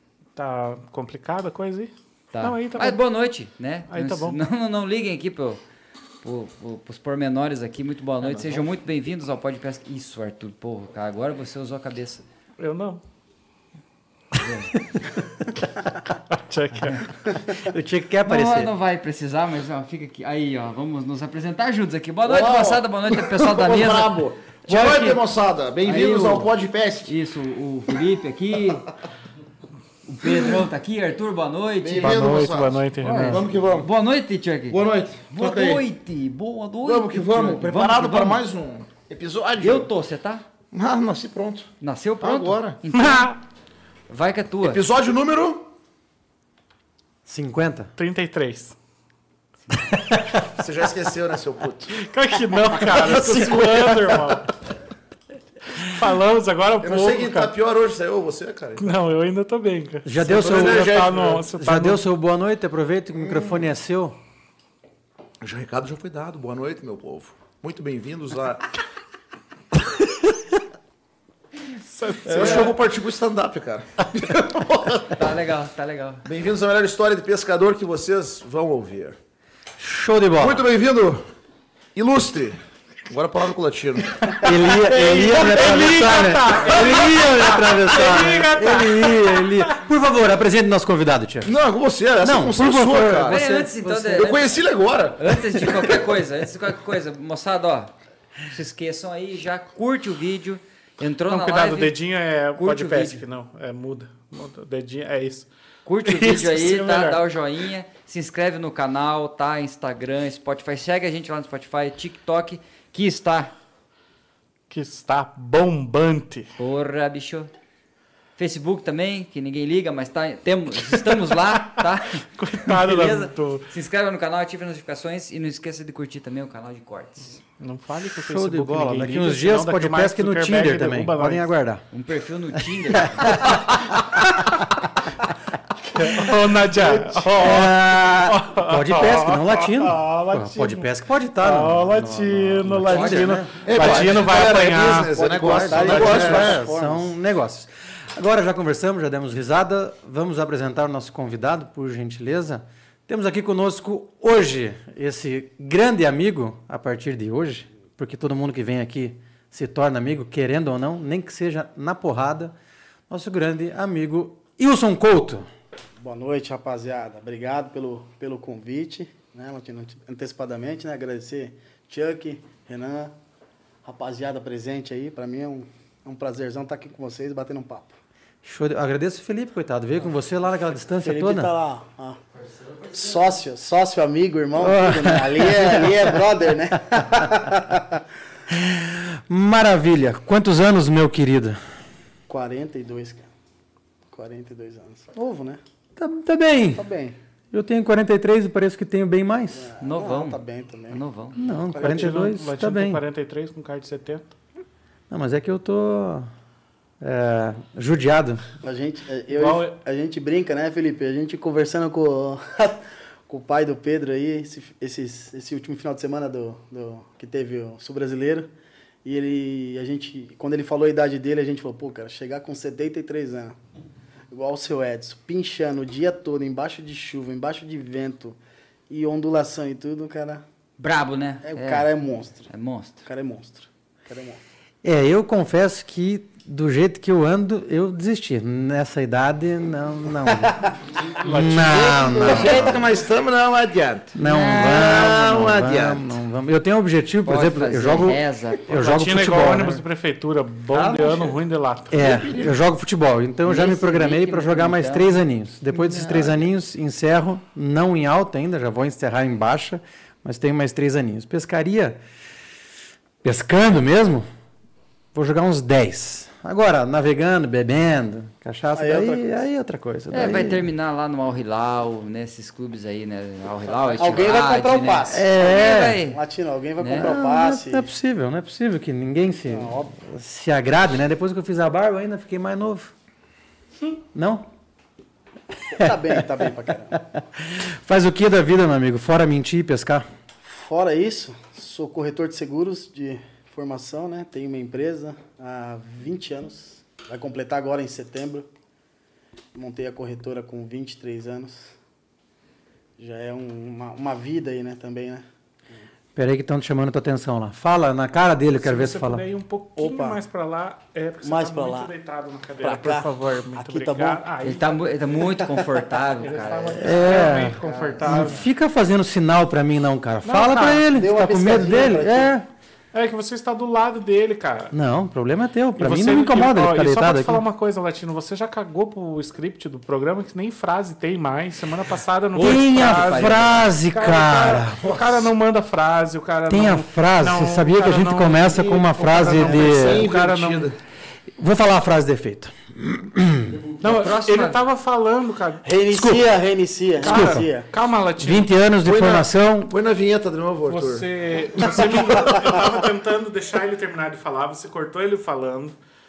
Tá complicada a coisa aí? Tá. Não, aí tá Mas bom. boa noite, né? Aí não, tá bom. Não, não, não liguem aqui pro, pro, pro, pros pormenores aqui. Muito boa noite. Sejam muito bem-vindos ao Podcast. Isso, Arthur. Porra, cara, agora você usou a cabeça. Eu não. É. O Chuck quer aparecer. Não, não vai precisar, mas ó, fica aqui. Aí, ó, vamos nos apresentar juntos aqui. Boa noite, Uau. moçada. Boa noite, pessoal da mesa. Boa noite, moçada. Bem-vindos Aí, ao Podpesc. Isso, o Felipe aqui. O Pedrão tá aqui. Arthur, boa noite. Boa noite, moçada? boa noite, Renan. Vamos que vamos. Boa noite, Chuck. Boa noite. Boa Toca aí. noite. Boa noite. Vamos que vamos. Chuck. Preparado que para vamos. mais um episódio? Eu tô, você tá? Ah, nasci pronto. Nasceu pronto? Agora. Então, vai que é tua. Episódio número... 50. 33. Você já esqueceu, né, seu puto? Claro que não, cara. Eu tô zoando, irmão. Falamos agora Eu pouco, não sei quem tá cara. pior hoje, saiu você, cara. Não, eu ainda tô bem, cara. Já deu seu, Você tá no, você tá já no- deu seu boa noite? Aproveita que o microfone é seu. Já o recado já foi dado. Boa noite, meu povo. Muito bem-vindos a... Eu acho que eu vou partir pro stand-up, cara. Tá legal, tá legal. Bem-vindos à melhor história de pescador que vocês vão ouvir. Show de bola. Muito bem-vindo, ilustre. Agora a palavra com o latino. Ele ia, ele ia me atravessar, né? Ele ia me atravessar. né? Ele ia, ele ia. Por favor, apresente nosso convidado, Tia. Não, é com você. Essa Não, função por é sua, favor, cara. Você- antes, então, você- Eu conheci ele agora. antes de qualquer coisa, antes de qualquer coisa, moçada, ó, não se esqueçam aí, já curte o vídeo, entrou Não, na cuidado, o live, dedinho é o vídeo. não. É muda. Dedinho é isso. curte o Isso, vídeo aí, é tá? melhor. Dá o joinha, se inscreve no canal, tá? Instagram, Spotify, segue a gente lá no Spotify, TikTok, que está, Que está bombante. porra, bicho. Facebook também, que ninguém liga, mas tá, temos, estamos lá, tá? Coitado da- Beleza? Se inscreva no canal, ative as notificações e não esqueça de curtir também o canal de cortes. Não fale que o Show Facebook de bola. ninguém Daqui liga, uns dias pode mais pesca no Tinder também. Podem aguardar. Um perfil no Tinder. Ô, Nadia. Ah, pode pesca, não latino. Porra, latino. Pode pesca pode estar. Ó, latino, latino. né? É, Latino vai é apanhar. business, é negócio, é negócio, né? né? São negócios. Agora já conversamos, já demos risada. Vamos apresentar o nosso convidado, por gentileza. Temos aqui conosco hoje esse grande amigo, a partir de hoje, porque todo mundo que vem aqui se torna amigo, querendo ou não, nem que seja na porrada. Nosso grande amigo Wilson Couto. Boa noite, rapaziada. Obrigado pelo, pelo convite, né? Antecipadamente, né? Agradecer Chuck, Renan, rapaziada presente aí. Para mim é um, é um prazerzão estar aqui com vocês batendo um papo. Show de... Agradeço o Felipe, coitado. Veio com você lá naquela distância Felipe toda. tá lá, ó. Sócio, sócio, amigo, irmão, tudo, né? Ali é, ali é brother, né? Maravilha. Quantos anos, meu querido? 42, cara. 42 anos. Novo, né? Tá, tá bem. Tá bem. Eu tenho 43 e parece que tenho bem mais. Novão. Não, tá bem também. Novão. Não, Latino- 42 tá bem. tem 43 com cara de 70. Não, mas é que eu tô é, judiado. A gente, é, eu, Igual- a gente brinca, né, Felipe? A gente conversando com, com o pai do Pedro aí, esse, esses- esse último final de semana do, do, que teve o Sul Brasileiro. E ele, a gente, quando ele falou a idade dele, a gente falou, pô, cara, chegar com 73 anos, igual o seu Edson, pinchando o dia todo, embaixo de chuva, embaixo de vento e ondulação e tudo, cara, Brabo, né? é, o cara é monstro. É monstro. O cara é monstro. O cara é monstro. É, eu confesso que do jeito que eu ando, eu desisti. Nessa idade, não, não. não, Do não. jeito que nós estamos, não adianta. Não, Não vamos, não adianta. vamos, não vamos. Eu tenho um objetivo, por Pode exemplo, eu jogo, reza, eu jogo é futebol. igual né? ônibus de prefeitura. Bom Ah, de ano, ruim de lata. É, eu jogo futebol, então eu já me programei para jogar mais então. três aninhos. Depois desses três aninhos, encerro, não em alta ainda, já vou encerrar em baixa, mas tenho mais três aninhos. Pescaria, pescando mesmo, vou jogar uns 10. Agora, navegando, bebendo, cachaça, Aí é daí, outra coisa. aí é outra coisa. É, daí- vai terminar lá no Al Hilal, nesses clubes aí, né? Al Hilal, Alguém vai comprar o né? passe. É. Alguém vai. Latino, alguém vai Né? comprar o Não, passe. não é possível, não é possível que ninguém se, Não, se agrade, né? Depois que eu fiz a barba, ainda fiquei mais novo. Não? Tá bem, tá bem pra caramba. Faz o que da vida, meu amigo? Fora mentir e pescar? Fora isso, sou corretor de seguros de formação, né? Tenho uma empresa há 20 anos. Vai completar agora em setembro. Montei a corretora com 23 anos. Já é um- uma, uma vida aí, né? Também, né? Peraí que estão te chamando tua atenção lá. Fala na cara dele, eu quero ver se você fala. ir um pouquinho Opa. mais pra lá, é porque Mais você tá pra muito lá. deitado na cadeira, Pra por favor. Muito Aqui tá bom? Aí, Ele tá, ele tá muito confortável, ele cara. fala É. extremamente Não confortável. fica fazendo sinal pra mim não, cara. Fala cara, pra ele. deu Você tá com medo dele? É. É que você está do lado dele, cara. Não, o problema é teu. Pra E mim você- não me incomoda e, ele ficar e Só pra te aqui. falar uma coisa, Latino, você já cagou pro script do programa que nem frase tem mais. Semana passada não Tem a frase. Cara, cara. o cara, o cara não manda frase, o cara Tem não, a frase. não, Você sabia que a gente não- começa com uma o cara frase não de- O cara não. Vou falar a frase de efeito. não próxima- ele tava falando, cara. Reinicia, reinicia, Cara, reinicia. calma, Latino. 20 anos de Põe na- formação. Põe na vinheta de novo, Arthur. Você, você me, eu tava tentando deixar ele terminar de falar, você cortou ele falando.